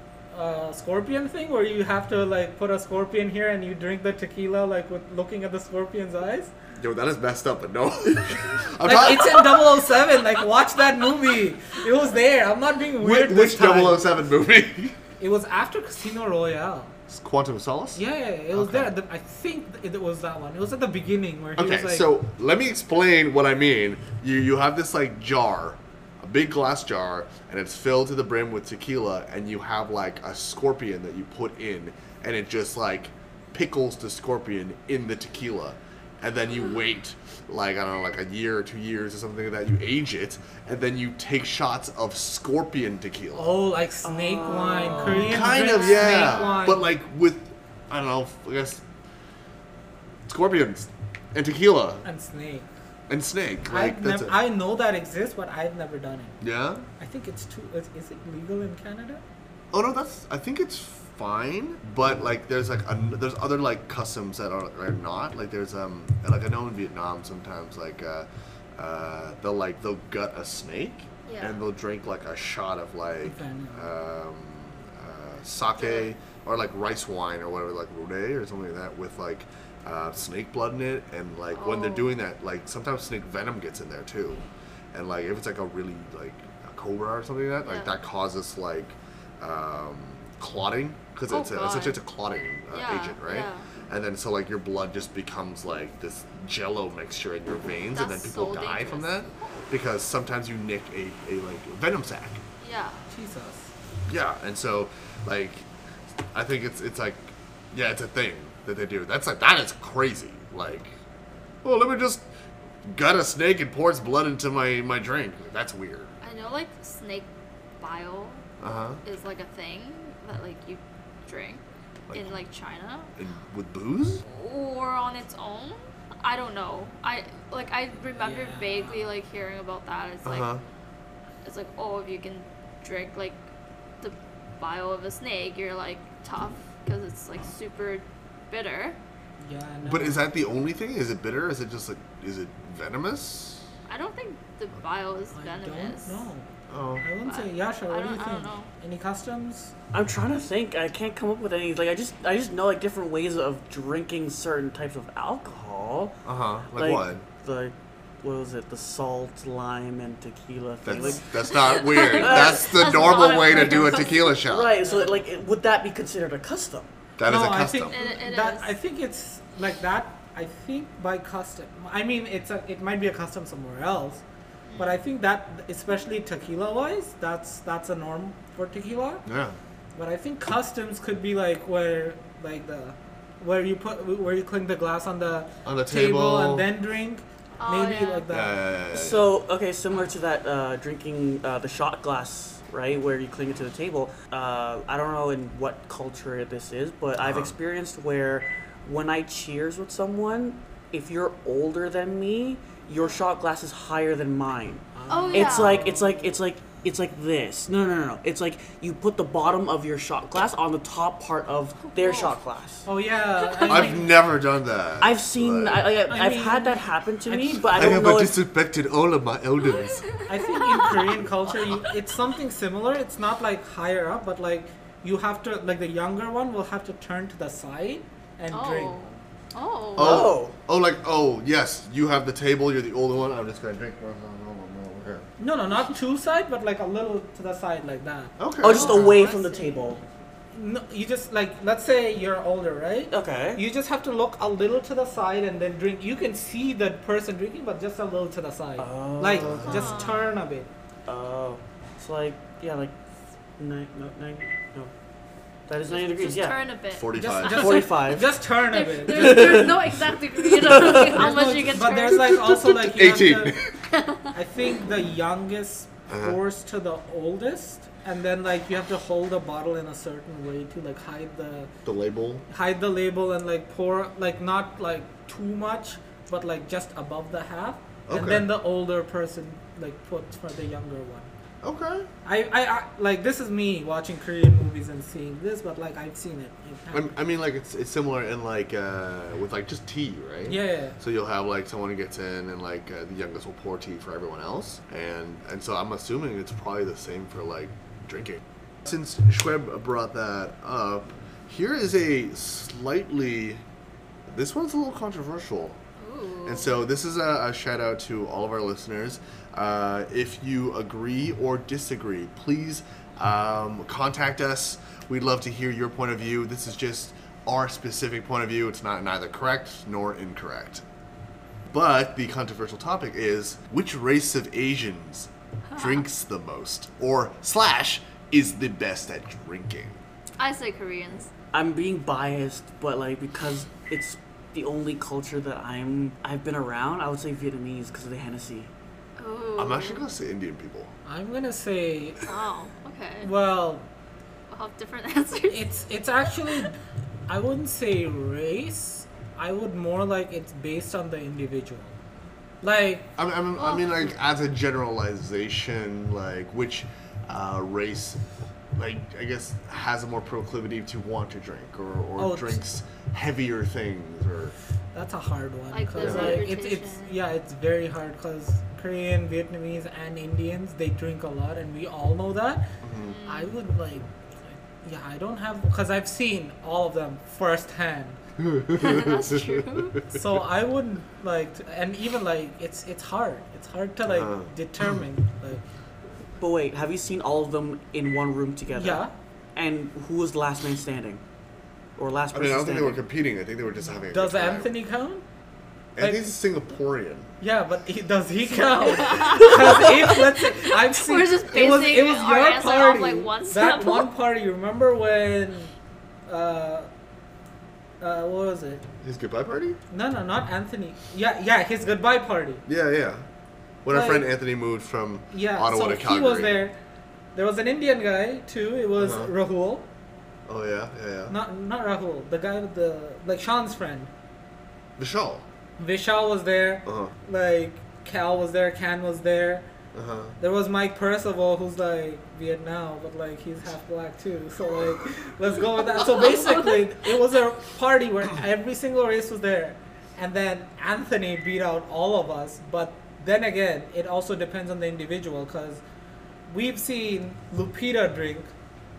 uh, scorpion thing, where you have to like put a scorpion here and you drink the tequila like with looking at the scorpion's eyes. Yo, that is messed up, but no. I'm Like it's in 007. Like watch that movie. It was there. I'm not being which, weird. which this time. 007 movie? It was after Casino Royale. Quantum of Solace. Yeah, yeah, it was Okay. there. The, I think it was that one. It was at the beginning where he Okay, was like, so let me explain what I mean. You you have this like jar, a big glass jar, and it's filled to the brim with tequila, and you have like a scorpion that you put in, and it just like pickles the scorpion in the tequila, and then Hmm. you wait like I don't know like a year or two years or something like that. You age it, and then you take shots of scorpion tequila. oh, like snake wine, Korean kind Oh, drink of snake yeah, wine. but like with I don't know I guess scorpions and tequila and snake. and snake. Like I've that's never, it. I know that exists, but I've never done it. yeah. I think it's too. Is, is it legal in Canada? Oh no, that's. I think it's fine, but like there's like an, there's other like customs that are, are not like there's um like I know in Vietnam sometimes like uh, uh they'll like they'll gut a snake Yeah. and they'll drink like a shot of like Venom. um, uh, sake or like rice wine or whatever like rosé or something like that with like. Uh, snake blood in it, and like when they're Oh. doing that, like sometimes snake venom gets in there too, and like if it's like a really like a cobra or something like that, like Yeah. that causes like um, clotting because Oh, it's a, God. essentially it's a clotting uh, Yeah, agent, right? yeah. And then so like your blood just becomes like this jello mixture in your veins, and then That's people so die from that dangerous. because sometimes you nick a, a like venom sac. Yeah. Jesus. Yeah, and so like I think it's it's like yeah, it's a thing that they do. That's like that is crazy. Like, oh, let me just gut a snake and pour its blood into my my drink. That's weird. I know like snake bile Uh huh. is like a thing that like you drink Like- in like China And with booze. or on its own. I don't know. I like I remember Yeah. vaguely like hearing about that. It's like Uh-huh. it's like oh if you can drink like the bile of a snake you're like tough because it's like super bitter. Yeah. No. But is that the only thing? Is it bitter? Is it just like is it venomous? I don't think the bile is I venomous. don't know. Oh. I wouldn't say. Yasha, I what do don't- you I don't think? know. Any customs? I'm trying to think. I can't come up with any. Like I just, I just know like different ways of drinking certain types of alcohol. Uh huh. Like, what? The, what was it? The salt, lime, and tequila thing. That's like, that's not weird. That's the That's not normal a way to do a custom. tequila shot. right. So like, it, would that be considered a custom? That is no, a custom. I think It- it that is. I think it's like that. I think by custom. I mean, it's a. It might be a custom somewhere else, But I think that, especially tequila wise, that's that's a norm for tequila. Yeah. But I think customs could be like where like the where you put where you clink the glass on the On the table. and then drink. Oh, Maybe yeah. like Yeah, that. yeah, yeah, yeah, So okay, similar to that uh, drinking uh, the shot glass, right, where you cling it to the table. Uh, I don't know in what culture this is, but I've Uh-huh. experienced where when I cheers with someone, if you're older than me, your shot glass is higher than mine. Oh yeah. It's like it's like it's like it's like this. No, no, no, no. It's like you put the bottom of your shot glass on the top part of their shot glass. Oh yeah. yeah. I've never done that. I've seen. Like, I, I, I I've mean- had that happen to me, I- but I I don't have know. if- disrespected all of my elders. I think in Korean culture, you, it's something similar. It's not like higher up, but like you have to, like the younger one will have to turn to the side and drink. oh. Oh. Oh. Oh. Oh, like, oh, yes, you have the table, you're the older one, I'm just gonna drink. Okay. No, no, not two side, but like a little to the side, like that. oh, just away I from the see. table. No, you just like let's say you're older, right? Okay. You just have to look a little to the side and then drink. You can see the person drinking, but just a little to the side. Oh. Like just turn a bit. Oh, it's like yeah, like nine, no, nine, no. That is Just- ninety degrees. just Yeah. turn a bit. 45. just- Forty-five. Just turn a There- bit. There's, there's no exact degree of how There's much no- you can But turn. there's like also like you have 18. to- I think the youngest pours to the oldest, and then like you have to hold the bottle in a certain way to like hide the the label. hide the label and like pour like not like too much, but like just above the half, Okay. and then the older person like puts for the younger one. Okay. I, I, I like this is me watching Korean movies and seeing this, but like I've seen it. I, I mean, like, it's, it's similar in, like, uh, with, like, just tea, right? yeah, yeah, yeah. So you'll have like someone who gets in, and like uh, the youngest will pour tea for everyone else, and and so I'm assuming it's probably the same for like drinking. Since Schweb brought that up, here is a slightly, this one's a little controversial. Ooh. And so this is a, a shout out to all of our listeners. Uh, if you agree or disagree, please um, contact us. We'd love to hear your point of view. This is just our specific point of view. It's not neither correct nor incorrect. But the controversial topic is which race of Asians drinks the most, or slash is the best at drinking. I say Koreans. I'm being biased, but like because it's the only culture that I'm I've been around, I would say Vietnamese because of the Hennessy. Ooh. I'm actually gonna say Indian people. I'm gonna say, Wow. Okay. well, We'll have different answers. it's it's actually, I wouldn't say race. I would more like it's based on the individual. Like I mean, I mean, I mean, Oh. like as a generalization, like which uh, race, like I guess, has a more proclivity to want to drink or, or Oh, it's- drinks heavier things or that's a hard one. Like the 'cause, it's it's reputation. yeah, it's very hard because Korean, Vietnamese, and Indians they drink a lot, and we all know that. Mm-hmm. I would like, yeah, I don't have because I've seen all of them firsthand. That's true. so I wouldn't like, to, and even like, it's it's hard. It's hard to like Uh. determine. Like, But wait, have you seen all of them in one room together? Yeah. And who was the last man standing, or last I person mean, I don't think they standing? were competing. I think they were just having. A does good time. Anthony count? Anthony's a Singaporean. Yeah, but he, does he count? 'Cause if let's say I've seen, We're just it was it basing was our your answer off, party. like, one that sample. one party. You remember when? Uh, uh, what was it? His goodbye party. No, no, not Anthony. Yeah, yeah, his goodbye party. Yeah, yeah. When our Like- friend Anthony moved from Yeah, Ottawa so to Calgary. he was there. There was an Indian guy too. It was Uh-huh. Rahul. Oh yeah, yeah, yeah. Not not Rahul, the guy with the like Sean's friend. Vishal. Vishal was there. Uh huh. Like Cal was there. Can was there. Uh huh. There was Mike Percival, who's like Vietnam, but like he's half black too. So like, let's go with that. So basically, it was a party where every single race was there, and then Anthony beat out all of us. But then again, it also depends on the individual, because we've seen Lupita drink,